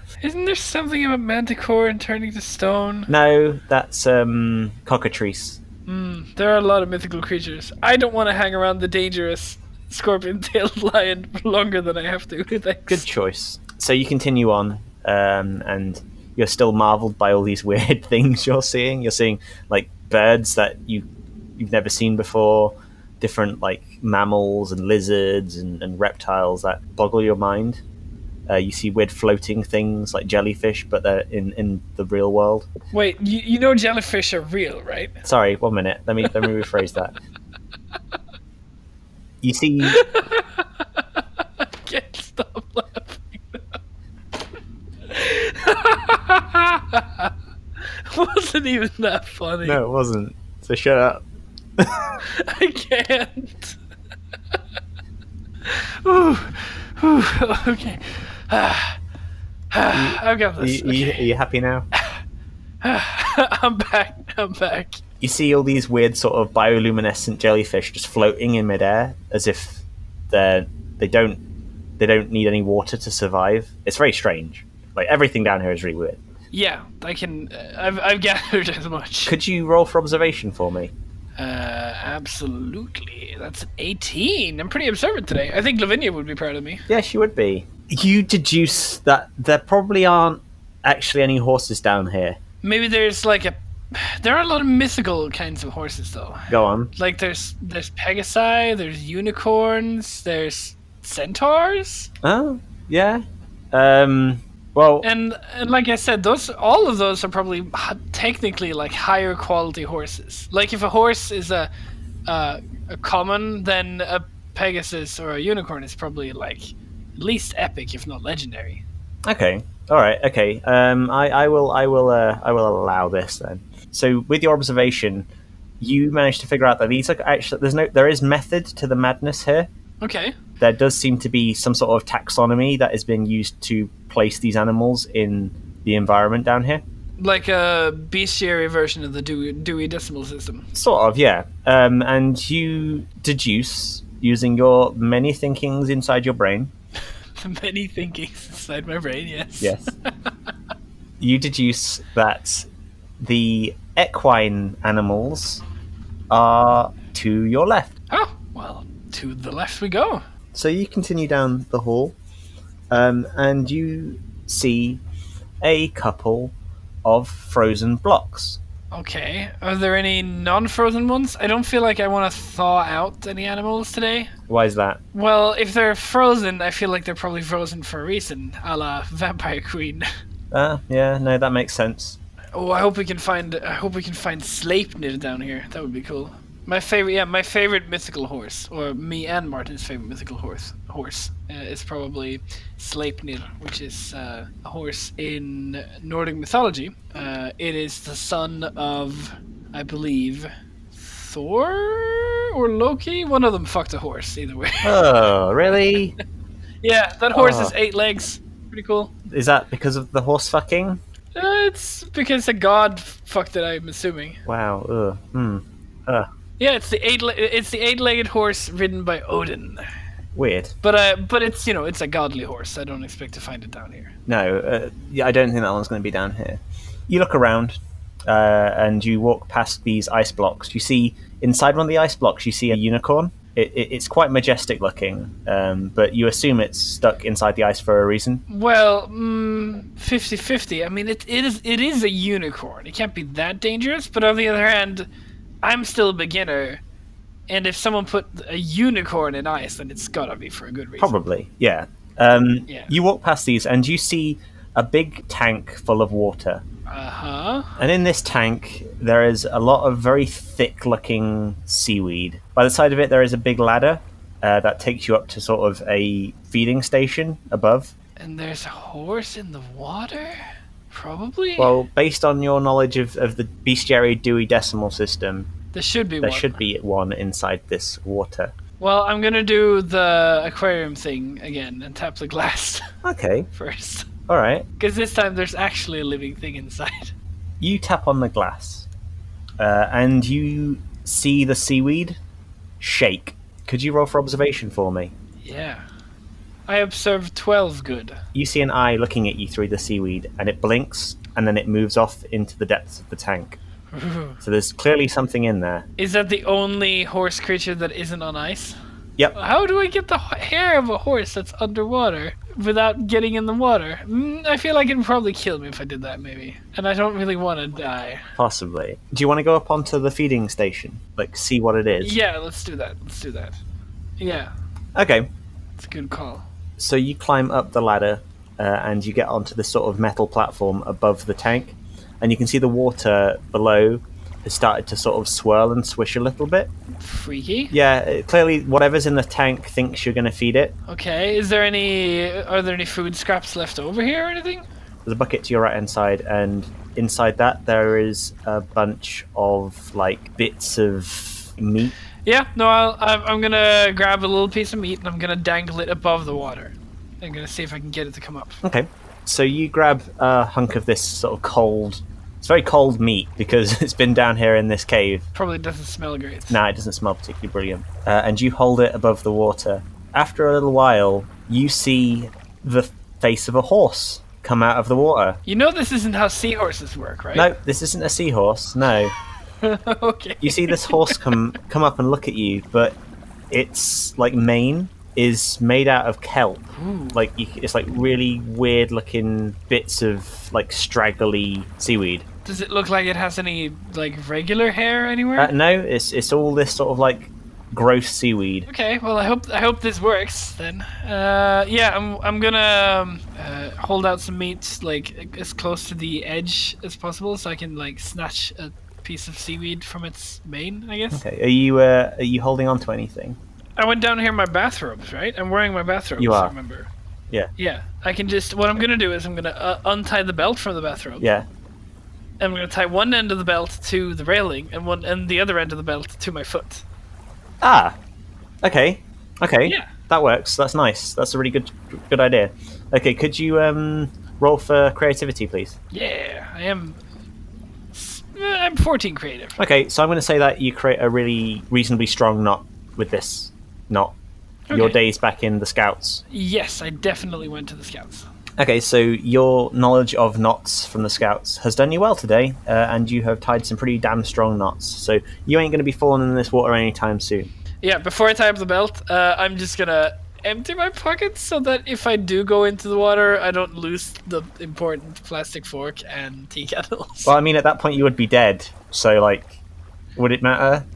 Isn't there something about manticore and turning to stone? No, that's um, cockatrice. There are a lot of mythical creatures. I don't want to hang around the dangerous scorpion tailed lion for longer than I have to. Thanks. Good choice. So you continue on, um, and you're still marvelled by all these weird things you're seeing. You're seeing like birds that you you've never seen before, different like mammals and lizards and, and reptiles that boggle your mind. Uh, you see weird floating things like jellyfish, but they're in, in the real world. Wait, you, you know jellyfish are real, right? Sorry, one minute. Let me let me rephrase that. You see Can't stop laughing. Wasn't even that funny. No, it wasn't. So shut up. I can't. Ooh, ooh, okay. Ah, ah, I've got Are this. you, are you- Okay. are you happy now? I'm back. I'm back. You see all these weird sort of bioluminescent jellyfish just floating in midair as if they're they don't they don't need any water to survive. It's very strange. Like everything down here is really weird. Yeah, I can. Uh, I've, I've gathered as much. Could you roll for observation for me? uh, absolutely. That's an 18. I'm pretty observant today. I think Lavinia would be proud of me. Yes, you would be. You deduce that there probably aren't actually any horses down here. Maybe there's like a There are a lot of mythical kinds of horses, though. Go on. Like there's there's Pegasi, there's unicorns, there's centaurs, Oh, yeah. Um, well, and and like I said, those all of those are probably h- technically like higher quality horses. Like if a horse is a uh, a common, then a Pegasus or a unicorn is probably like at least epic, if not legendary. Okay. All right. Okay. Um, I, I will. I will. Uh, I will allow this then. So, with your observation, you managed to figure out that these are actually there's no there is method to the madness here. Okay. There does seem to be some sort of taxonomy that has been used to place these animals in the environment down here. like a bestiary version of the Dewey, Dewey Decimal System. Sort of, yeah. Um, and you deduce using your many thinkings inside your brain. Many thinkings inside my brain, yes. Yes. you deduce that the equine animals are to your left. Oh, well, to the left we go. So you continue down the hall, um, and you see a couple of frozen blocks. Okay. Are there any non frozen ones? I don't feel like I want to thaw out any animals today. Why is that? Well, if they're frozen, I feel like they're probably frozen for a reason, a la Vampire Queen. Ah, yeah, no, that makes sense. Oh, I hope we can find I hope we can find Sleipnir down here. That would be cool. My favorite, yeah, my favorite mythical horse, or me and Martin's favorite mythical horse, horse uh, is probably Sleipnir, which is uh, a horse in Nordic mythology. Uh, it is the son of, I believe, Thor or Loki. One of them fucked a horse. Either way, Oh, really? yeah, that horse Ah. has eight legs. Pretty cool. Is that because of the horse fucking? Uh, it's because a god fucked it. I'm assuming. Wow. Ugh. Hmm. Yeah, it's the eight. It's the eight-legged horse ridden by Odin. Weird. But uh, but it's you know it's a godly horse. I don't expect to find it down here. No, uh, yeah, I don't think that one's going to be down here. You look around uh, and you walk past these ice blocks. You see inside one of the ice blocks, you see a unicorn. It, it, it's quite majestic looking, um, but you assume it's stuck inside the ice for a reason. Well, mm, 50-50. I mean, it, it is it is a unicorn. It can't be that dangerous. But on the other hand, I'm still a beginner, and if someone put a unicorn in ice, then it's gotta be for a good reason. Probably, yeah. Um, Yeah. You walk past these and you see a big tank full of water. Uh huh. And in this tank, there is a lot of very thick looking seaweed. By the side of it, there is a big ladder uh, that takes you up to sort of a feeding station above. And there's a horse in the water. Probably. Well, based on your knowledge of, of the bestiary Dewey decimal system, there should be there one. should be one inside this water. Well, I'm gonna do the aquarium thing again and tap the glass Okay, first. all right. Because this time there's actually a living thing inside. You tap on the glass, uh, and you see the seaweed shake. Could you roll for observation for me? Yeah. I observed 12 good. You see an eye looking at you through the seaweed, and it blinks, and then it moves off into the depths of the tank. So there's clearly something in there. Is that the only horse creature that isn't on ice? Yep. How do I get the h- hair of a horse that's underwater without getting in the water? Mm, I feel like it'd probably kill me if I did that, maybe. And I don't really want to die. Possibly. Do you want to go up onto the feeding station? Like, see what it is? Yeah, let's do that. Let's do that. Yeah, Okay. it's a good call. So you climb up the ladder uh, and you get onto this sort of metal platform above the tank, and you can see the water below has started to sort of swirl and swish a little bit. Freaky. Yeah, it- clearly whatever's in the tank thinks you're going to feed it. Okay, is there any. Are there any food scraps left over here or anything? There's a bucket to your right hand side, and inside that there is a bunch of like bits of meat. Yeah, no, I'll, I'm, I'm gonna grab a little piece of meat and I'm gonna dangle it above the water. I'm gonna see if I can get it to come up. Okay, so you grab a hunk of this sort of cold. It's very cold meat because it's been down here in this cave Probably doesn't smell great. No, it doesn't smell particularly brilliant. Uh, and you hold it above the water. After a little while, you see the face of a horse come out of the water. You know this isn't how seahorses work, right? No, this isn't a seahorse. No, okay. you see this horse come come up and look at you, but its like mane is made out of kelp. Like you, it's like really weird looking bits of like straggly seaweed. Does it look like it has any like regular hair anywhere? Uh, no, it's it's all this sort of like gross seaweed. Okay, well, I hope I hope this works then. Uh, yeah, I'm I'm gonna um, uh, hold out some meat like as close to the edge as possible, so I can like snatch a piece of seaweed from its mane. I guess Okay, are you uh, are you holding on to anything? I went down here in my bathrobes, right? I'm wearing my bathrobes. Hmm. You are. Remember? Yeah. Yeah, I can just what I'm gonna do is I'm gonna uh, untie the belt from the bathrobe. Yeah. And I'm gonna tie one end of the belt to the railing and one and the other end of the belt to my foot. Ah. Okay. Okay. Yeah. That works. That's nice. That's a really good good idea. Okay, could you um roll for creativity, please? Yeah, I am. s- eh, I'm 14 creative. Okay, so I'm going to say that you create a really reasonably strong knot with this knot. Your Okay. days back in the scouts. Yes, I definitely went to the scouts. Okay, so your knowledge of knots from the scouts has done you well today, uh, and you have tied some pretty damn strong knots. So you ain't going to be falling in this water anytime soon. Yeah, before I tie up the belt, uh, I'm just gonna empty my pockets so that if I do go into the water, I don't lose the important plastic fork and tea kettles. Well, I mean, at that point you would be dead. So like, would it matter?